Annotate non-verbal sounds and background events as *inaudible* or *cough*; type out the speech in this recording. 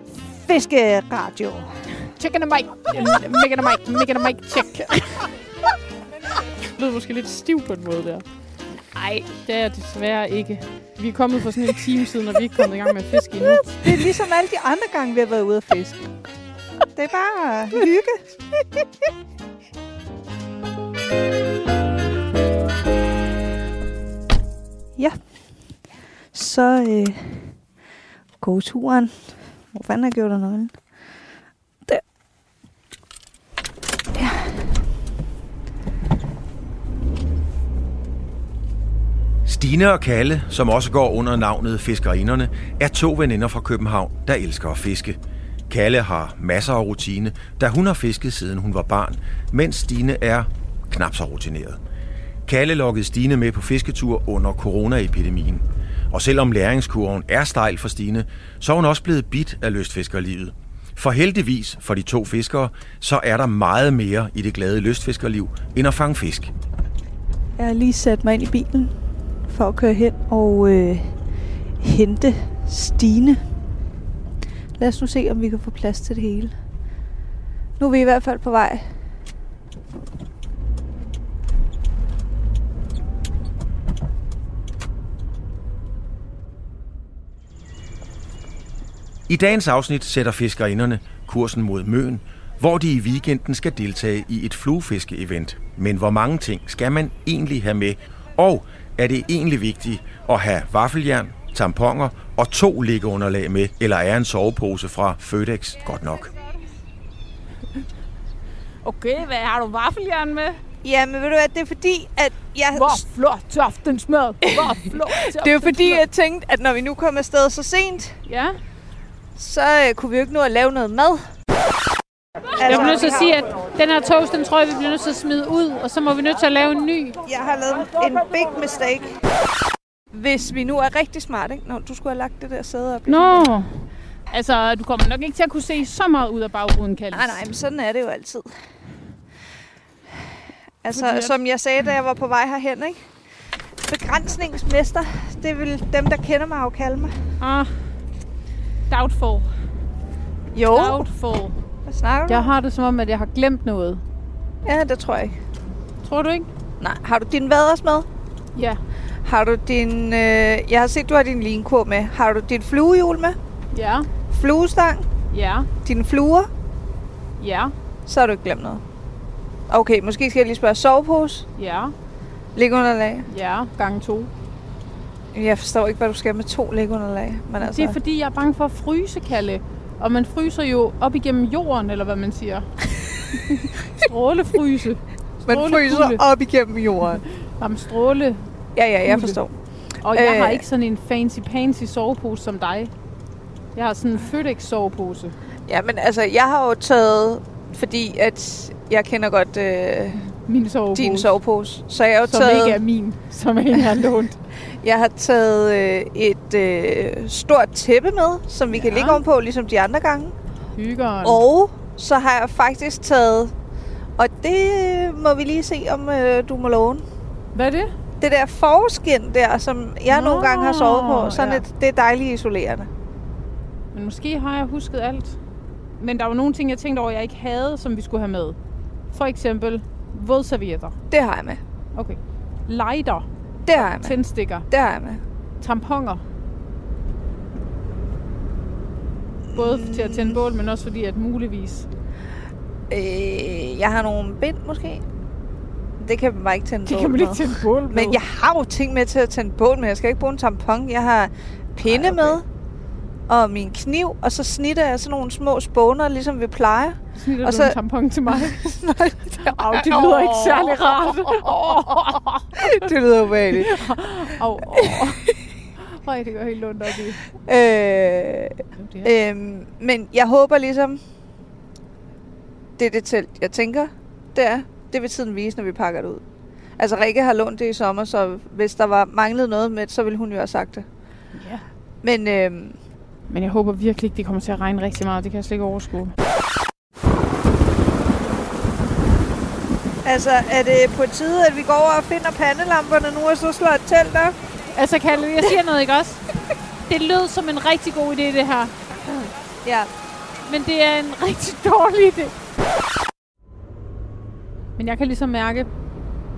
Fiskeradio. Check in the mic. Make it a mic. Make it a mic check. Det lød måske lidt stiv på en måde der. Nej, det er jeg desværre ikke. Vi er kommet for sådan en time siden, og vi er ikke kommet i gang med at fiske endnu. Det er ligesom alle de andre gange, vi har været ude at fiske. Det er bare hygge. ja. Så øh, gå turen. Hvor fanden har jeg gjort af nøglen? Der. Der. Stine og Kalle, som også går under navnet Fiskerinderne, er to veninder fra København, der elsker at fiske. Kalle har masser af rutine, da hun har fisket siden hun var barn, mens Stine er knap så rutineret. Kalle lokkede Stine med på fisketur under coronaepidemien. Og selvom læringskurven er stejl for Stine, så er hun også blevet bit af lystfiskerlivet. For heldigvis for de to fiskere, så er der meget mere i det glade lystfiskerliv end at fange fisk. Jeg har lige sat mig ind i bilen for at køre hen og øh, hente Stine. Lad os nu se, om vi kan få plads til det hele. Nu er vi i hvert fald på vej. I dagens afsnit sætter fiskerinderne kursen mod Møn, hvor de i weekenden skal deltage i et fluefiske-event. Men hvor mange ting skal man egentlig have med? Og er det egentlig vigtigt at have vaffeljern, tamponer og to liggeunderlag med, eller er en sovepose fra Fødex godt nok? Okay, hvad har du vaffeljern med? Ja, men ved du hvad, det er fordi, at jeg... Hvor flot til aftensmad. Hvor flot til Det er jo fordi, aftensmad. jeg tænkte, at når vi nu kom afsted så sent, Ja. så øh, kunne vi jo ikke nå at lave noget mad. Jeg bliver nødt til at sige, at den her toast, den tror jeg, vi bliver nødt til at smide ud, og så må vi nødt til at lave en ny. Altså, Jeg har lavet en big mistake. Hvis vi nu er rigtig smarte, ikke? Nå, du skulle have lagt det der sæde op. Nå. Altså, du kommer nok ikke til at kunne se så meget ud af bagruden, Kallis. Nej, nej, men sådan er det jo altid. Altså, Fordi at- som jeg sagde, da jeg var på vej herhen, ikke? Begrænsningsmester, det vil dem, der kender mig, jo kalde mig. Ah, doubtful. Jo, Doubtful. hvad snakker du? Oh. Jeg har det som om, at jeg har glemt noget. Ja, det tror jeg ikke. Tror du ikke? Nej, har du din vaders med? Ja. Har du din... Øh, jeg har set, du har din linkur med. Har du dit fluehjul med? Ja. Fluestang? Ja. Dine fluer? Ja. Så har du ikke glemt noget. Okay, måske skal jeg lige spørge. Sovepose? Ja. Lægunderlag? Ja. Gang to. Jeg forstår ikke, hvad du skal med to lægunderlag. Men altså... Det er fordi, jeg er bange for at fryse, Kalle. Og man fryser jo op igennem jorden, eller hvad man *laughs* siger. Strålefryse. man fryser Strålekulde. op igennem jorden. Jamen, stråle. Ja, ja, jeg Kugle. forstår. Og jeg har Øh. ikke sådan en fancy-pansy sovepose som dig. Jeg har sådan en Føtex-sovepose. Ja, men altså, jeg har jo taget, fordi at jeg kender godt øh, Min sovepose. din sovepose, så jeg har jo Som ikke er taget, min, som en jeg har lånt. jeg har taget øh, et øh, stort tæppe med, som vi ja. kan Ja. ligge ovenpå, ligesom de andre gange. Hyggeren. Og så har jeg faktisk taget, og det øh, må vi lige se, om øh, du må låne. Hvad er det? Det der forskin der, som jeg Nå, Nå, nogle gange har sovet på, sådan ja. ja. et, det er dejligt isolerende. Men måske har jeg husket alt. Men der var nogle ting, jeg tænkte over, jeg ikke havde, som vi skulle have med. For eksempel vådservietter. Det har jeg med. Okay. Lighter, Det har jeg med. tændstikker, Det har jeg med. tamponer. Både til at tænde bål, men også fordi, at muligvis... Øh, jeg har nogle bind måske. Det kan man bare ikke tænde Det bål kan man ikke med. tænde bål med. Men jeg har jo ting med til at tænde bål med. Jeg skal ikke bruge en tampon. Jeg har pinde Ej, Ej, okay. okay. med og min kniv, og så snitter jeg sådan nogle små spåner, ligesom vi plejer. Snitter og du så- en tampon til mig? *laughs* Nej, Au, det lyder ikke særlig *laughs* rart. det lyder ubehageligt. *laughs* Au, au. Ej, det gør helt ondt op i. Øh, Det er- øh, men jeg håber ligesom, det er det telt, jeg tænker, det er. Det vil tiden vise, når vi pakker det ud. Altså, Rikke har lånt det i sommer, så hvis der var manglet noget med det, så ville hun jo have sagt det. Ja. Men øh, Men jeg håber virkelig ikke, det kommer til at regne rigtig meget. Det kan jeg slet ikke overskue. Altså, er det på tide, at vi går over og finder pandelamperne nu, og så slår et telt op? Altså, Kalle, jeg siger noget, ikke også? det lød som en rigtig god idé, det her. Ja. Men det er en rigtig *laughs* dårlig idé. Men jeg kan ligesom mærke,